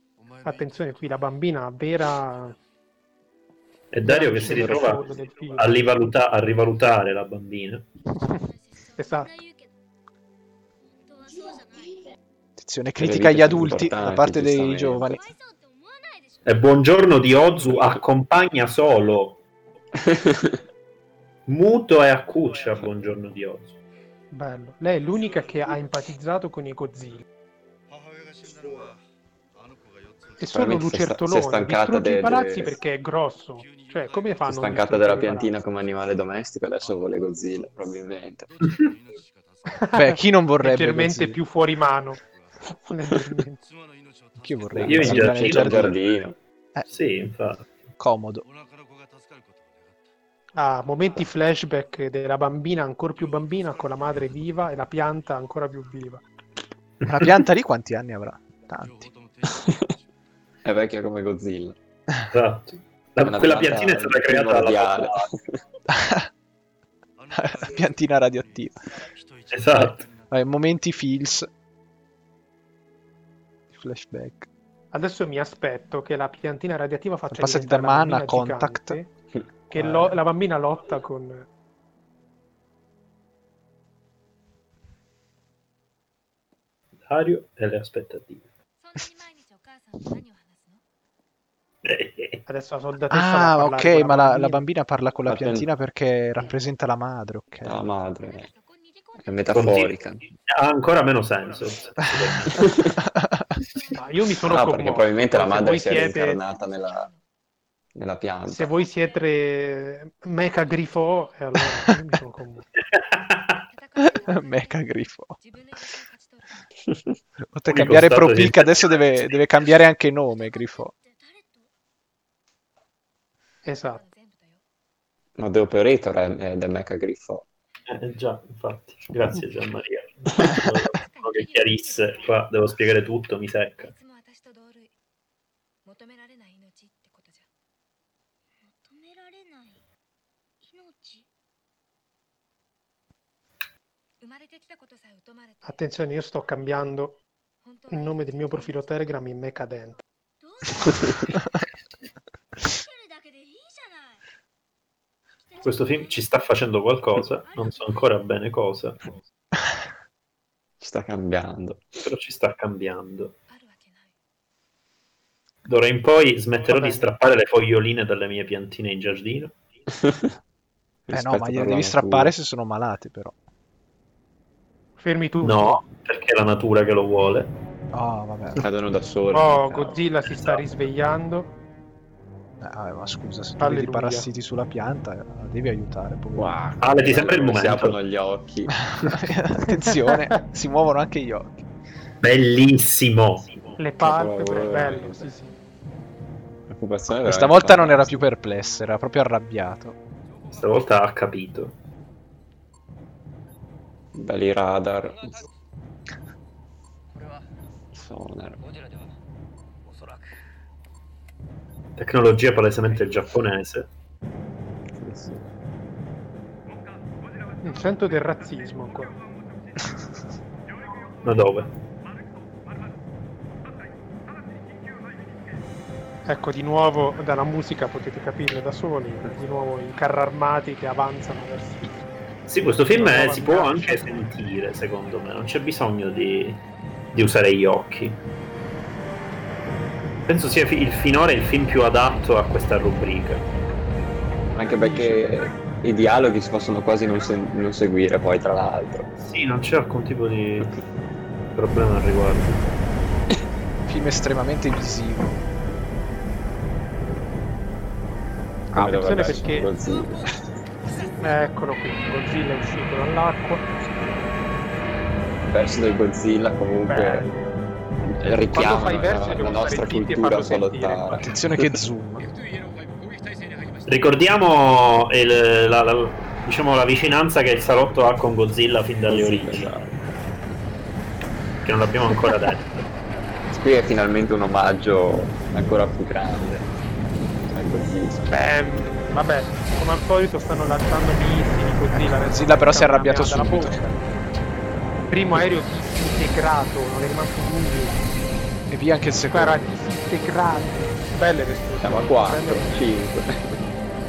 Attenzione, qui la bambina vera... è Dario che si ritrova a, rivaluta- a rivalutare la bambina. Esatto. Attenzione, Delle critica agli vite sono adulti da importanti, parte dei giustamente. giovani. E buongiorno di Ozu accompagna solo. Muto e accuccia, buongiorno di Ozu. Bello. Lei è l'unica che ha empatizzato con i Godzilla. E solo Veramente si è sta- si è lucertolone, stancata distrugge i de- palazzi de- perché è grosso. Cioè, come fanno? Si a è stancata della distruggere i palazzi? piantina come animale domestico, adesso vuole Godzilla, probabilmente. Beh, chi non vorrebbe Leggermente Godzilla? più fuori mano. Leggermente. Chi vorrebbe Io in Godzilla nel giardino. giardino? Eh. Sì, infatti. Comodo. Ah, momenti flashback della bambina ancora più bambina con la madre viva e la pianta ancora più viva. Ma La pianta lì quanti anni avrà? Tanti. È vecchia come Godzilla. Esatto. La- È una quella pianta piantina è stata creata dalla primordiale. La piantina radioattiva. Esatto. Vabbè, momenti feels. Flashback. Adesso mi aspetto che la piantina radioattiva faccia Passati da diventare una Manna a bambina Contact. Eh. gigante, che lo- la bambina lotta con... Dario e le aspettative. Adesso la soldatessa va a Ah, parlare ok, con ma la, la bambina. bambina parla con la La pian- piantina perché rappresenta la madre, ok. La madre. È metaforica. Ha ancora meno senso. Ma io mi sono No, perché commosso. probabilmente la Se madre voi si è siete- reincarnata nella, nella pianta. Se voi eh, siete Mecha Grifo, e allora io mi sono commosso. Mecha Grifo. Potete Unico cambiare stato di- ProPic, adesso deve, deve cambiare anche nome, Grifo. Esatto. Ma The Operator è, è del Mecha Griffo. Eh, già, infatti. Grazie Gianmaria. Uno che chiarisse, qua devo spiegare tutto, mi secca. 求められない命ってことじゃ求められない命生まれてきたことさえ疎まれて Attenzione, io sto cambiando il nome del mio profilo Telegram in Mecadent. Questo film ci sta facendo qualcosa, non so ancora bene cosa, Sta cambiando. però ci sta cambiando. D'ora in poi smetterò di strappare le foglioline dalle mie piantine in giardino. Eh no, ma gliele devi strappare se sono malati, però. Fermi tu. No, perché è la natura che lo vuole. Oh, vabbè. Cadono da soli. Oh, Godzilla si sta risvegliando. Eh, vabbè, ma scusa, se tu Alleluia. vedi eh. i parassiti sulla pianta, la devi aiutare. povero. Ale, ti sembra il Come Si momento? aprono gli occhi. Attenzione, si muovono anche gli occhi. Bellissimo! Le palpebre, eh. bello, sì, sì. Preoccupazione Questa veramente volta non era più perplesso, era proprio arrabbiato. Stavolta ha capito. Belli radar. Sonar. Tecnologia palesemente giapponese. Il centro del razzismo ancora. Ma dove? Ecco, di nuovo dalla musica potete capirlo da soli, di nuovo i carri armati che avanzano verso... Sì, questo film è- si può anche sentire, secondo me. Non c'è bisogno di, di usare gli occhi. Penso sia fi- il, finora il film più adatto a questa rubrica. Anche perché i dialoghi si possono quasi non, sen- non seguire poi, tra l'altro. Sì, non c'è alcun tipo di problema al riguardo. Film estremamente visivo. Ah, Attenzione perché... Eccolo qui, Godzilla è uscito dall'acqua. verso del Godzilla comunque richiama Quando fai versi la, devo nostra stare zitti e cultura farlo solitaria. Attenzione che zoom. Ricordiamo il- la, la- diciamo, la vicinanza che il salotto ha con Godzilla fin dalle esatto. origini. Che non l'abbiamo ancora detto. Qui è finalmente un omaggio ancora più grande al Godzilla. Beh, vabbè, come al solito stanno lanciando missili Godzilla. Godzilla però si è arrabbiato Dalla subito. bomba. Primo aereo disintegrato, non è rimasto nulla. E via anche il Era secondo. disintegrato. Belle le esplosioni. Siamo a 4, 5.